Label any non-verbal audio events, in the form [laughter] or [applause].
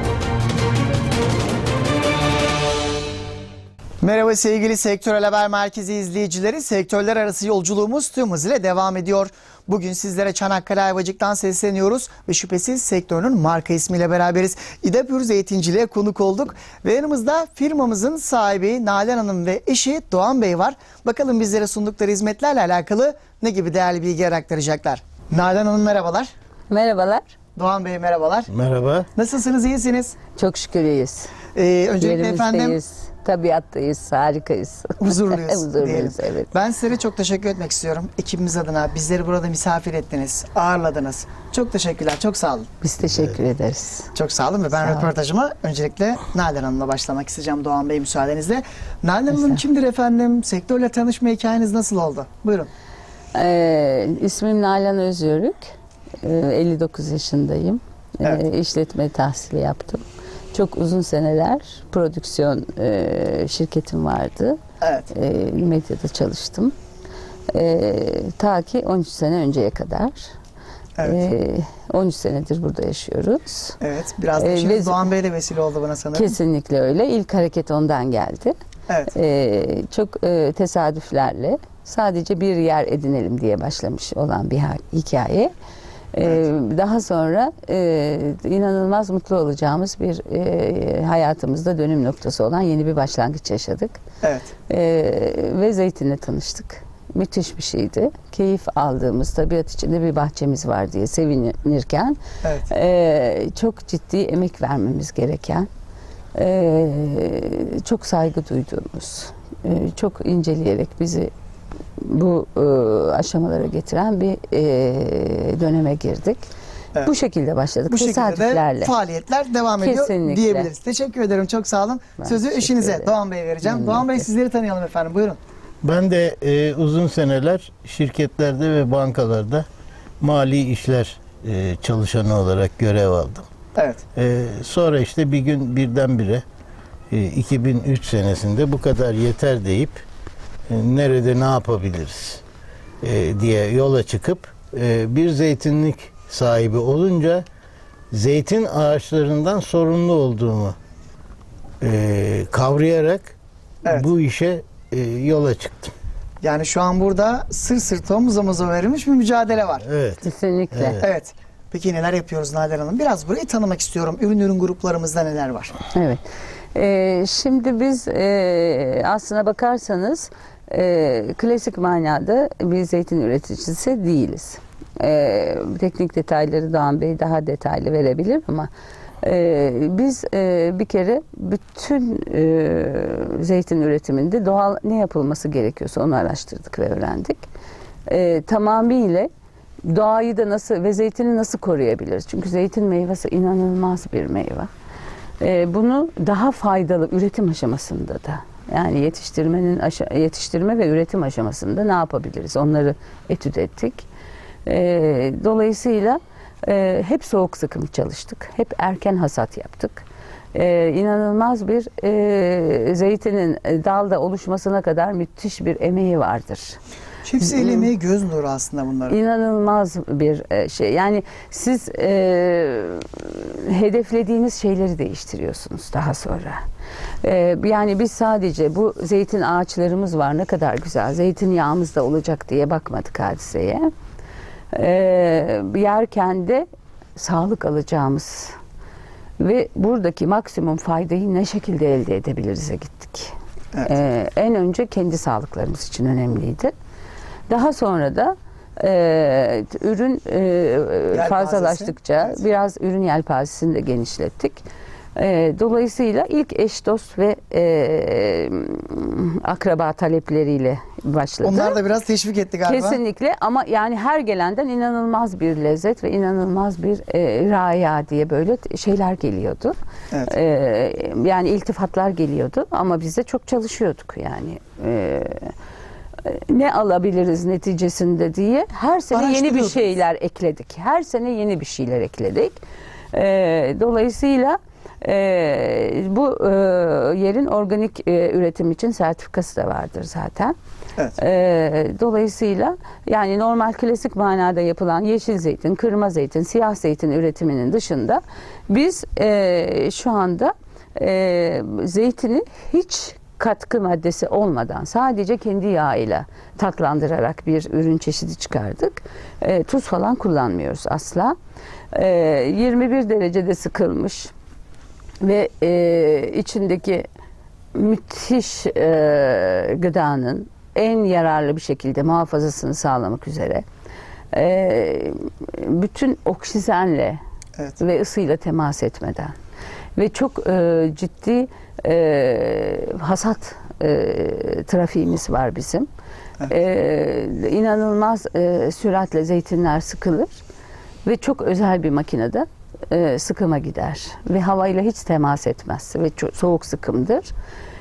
Merhaba sevgili Sektörel Haber Merkezi izleyicileri. Sektörler arası yolculuğumuz tüm hızıyla devam ediyor. Bugün sizlere Çanakkale Ayvacık'tan sesleniyoruz ve şüphesiz sektörün marka ismiyle beraberiz. İdapür Zeytinciliğe konuk olduk ve yanımızda firmamızın sahibi Nalan Hanım ve eşi Doğan Bey var. Bakalım bizlere sundukları hizmetlerle alakalı ne gibi değerli bilgi aktaracaklar. Nalan Hanım merhabalar. Merhabalar. Doğan Bey merhabalar. Merhaba. Nasılsınız, iyisiniz? Çok şükür iyiyiz. Ee, öncelikle efendim. Tabiattayız. Harikayız. [laughs] huzurluyuz. Huzurluyuz diyelim. evet. Ben sizlere çok teşekkür etmek istiyorum. Ekibimiz adına bizleri burada misafir ettiniz, ağırladınız. Çok teşekkürler, çok sağ olun. Biz teşekkür ederiz. Çok sağ olun ve ben Sağ röportajıma öncelikle Nalan Hanım'la başlamak isteyeceğim Doğan Bey müsaadenizle. Nalan Hanım kimdir efendim? Sektörle tanışma hikayeniz nasıl oldu? Buyurun. Ee, ismim Nalan Özyörük. Ee, 59 yaşındayım. Ee, Evet. işletme tahsili yaptım. Çok uzun seneler prodüksiyon e, şirketim vardı. Evet. E, medyada çalıştım. E, ta ki 13 sene önceye kadar. Evet. E, 13 senedir burada yaşıyoruz. evet. Biraz da eşiniz ve- Doğan Bey de vesile oldu bana sanırım. Kesinlikle öyle. İlk hareket ondan geldi. Evet. Ee, çok e, tesadüflerle sadece bir yer edinelim diye başlamış olan bir ha- Ee, Daha sonra e, inanılmaz mutlu olacağımız bir e, hayatımızda dönüm noktası olan yeni bir başlangıç yaşadık. Evet. Ee, ve zeytinle tanıştık. Müthiş bir şeydi. Keyif aldığımız tabiat içinde bir bahçemiz var diye sevinirken Evet. ee, çok ciddi emek vermemiz gereken, çok saygı duyduğumuz, çok inceleyerek bizi bu ee, aşamalara getiren bir ee, döneme girdik. Evet. Bu şekilde başladık. Bu şekilde de faaliyetler devam ediyor Kesinlikle. diyebiliriz. Teşekkür ederim. Çok sağ olun. Ben Sözü eşinize ederim. Doğan Bey'e vereceğim. Memnun Doğan Bey sizleri tanıyalım efendim. Buyurun. Ben de e, uzun seneler şirketlerde ve bankalarda mali işler e, çalışanı olarak görev aldım. Evet. E, sonra işte bir gün birdenbire e, 2003 senesinde bu kadar yeter deyip e, nerede ne yapabiliriz e, diye yola çıkıp e, bir zeytinlik sahibi olunca zeytin ağaçlarından sorumlu olduğumu e, kavrayarak Evet. bu işe e, yola çıktım. Yani şu an burada sır sır omuz omuza verilmiş bir mücadele var. Evet. Kesinlikle. Evet. Evet. Peki neler yapıyoruz Nalan Hanım? Biraz burayı tanımak istiyorum. Ürün ürün gruplarımızda neler var? Evet. Ee, şimdi biz e, aslına bakarsanız e, klasik manada bir zeytin üreticisi değiliz. E, teknik detayları Doğan Bey daha detaylı verebilir ama e, biz e, bir kere bütün e, zeytin üretiminde doğal ne yapılması gerekiyorsa onu araştırdık ve öğrendik. E, tamamıyla doğayı da nasıl ve zeytini nasıl koruyabiliriz? Çünkü zeytin meyvesi inanılmaz bir meyve. Ee, bunu daha faydalı üretim aşamasında da yani yetiştirmenin yetiştirme ve üretim aşamasında ne yapabiliriz? Onları etüt ettik. Ee, dolayısıyla e, hep soğuk sıkım çalıştık. Hep erken hasat yaptık. Ee, inanılmaz bir e, zeytinin e, dalda oluşmasına kadar müthiş bir emeği vardır. Hepsi el emeği göz nuru aslında bunların. İnanılmaz bir e, şey. Yani siz e, hedeflediğiniz şeyleri değiştiriyorsunuz daha sonra. E, yani biz sadece bu zeytin ağaçlarımız var ne kadar güzel. Zeytinyağımız da olacak diye bakmadık hadiseye. E, yerken de sağlık alacağımız ve buradaki maksimum faydayı ne şekilde elde edebiliriz'e gittik. Evet. Ee, en önce kendi sağlıklarımız için önemliydi. Daha sonra da e, ürün e, fazlalaştıkça evet. biraz ürün yelpazesini de genişlettik. E, dolayısıyla ilk eş dost ve e, akraba talepleriyle başladı. Onlar da biraz teşvik etti galiba. Kesinlikle ama yani her gelenden inanılmaz bir lezzet ve inanılmaz bir e, raya diye böyle şeyler geliyordu. Evet. E, yani iltifatlar geliyordu ama biz de çok çalışıyorduk yani. E, ne alabiliriz neticesinde diye her sene yeni bir şeyler ekledik. Her sene yeni bir şeyler ekledik. E, dolayısıyla e, bu e, yerin organik e, üretim için sertifikası da vardır zaten. Evet. Ee, dolayısıyla yani normal klasik manada yapılan yeşil zeytin, kırma zeytin, siyah zeytin üretiminin dışında biz e, şu anda e, zeytini hiç katkı maddesi olmadan sadece kendi yağıyla tatlandırarak bir ürün çeşidi çıkardık. E, tuz falan kullanmıyoruz asla. E, 21 derecede sıkılmış ve e, içindeki müthiş e, gıdanın en yararlı bir şekilde muhafazasını sağlamak üzere e, bütün oksijenle Evet. ve ısıyla temas etmeden ve çok e, ciddi e, hasat e, trafiğimiz var bizim. E, inanılmaz e, süratle zeytinler sıkılır ve çok özel bir makinede e, sıkıma gider ve havayla hiç temas etmez ve çok soğuk sıkımdır.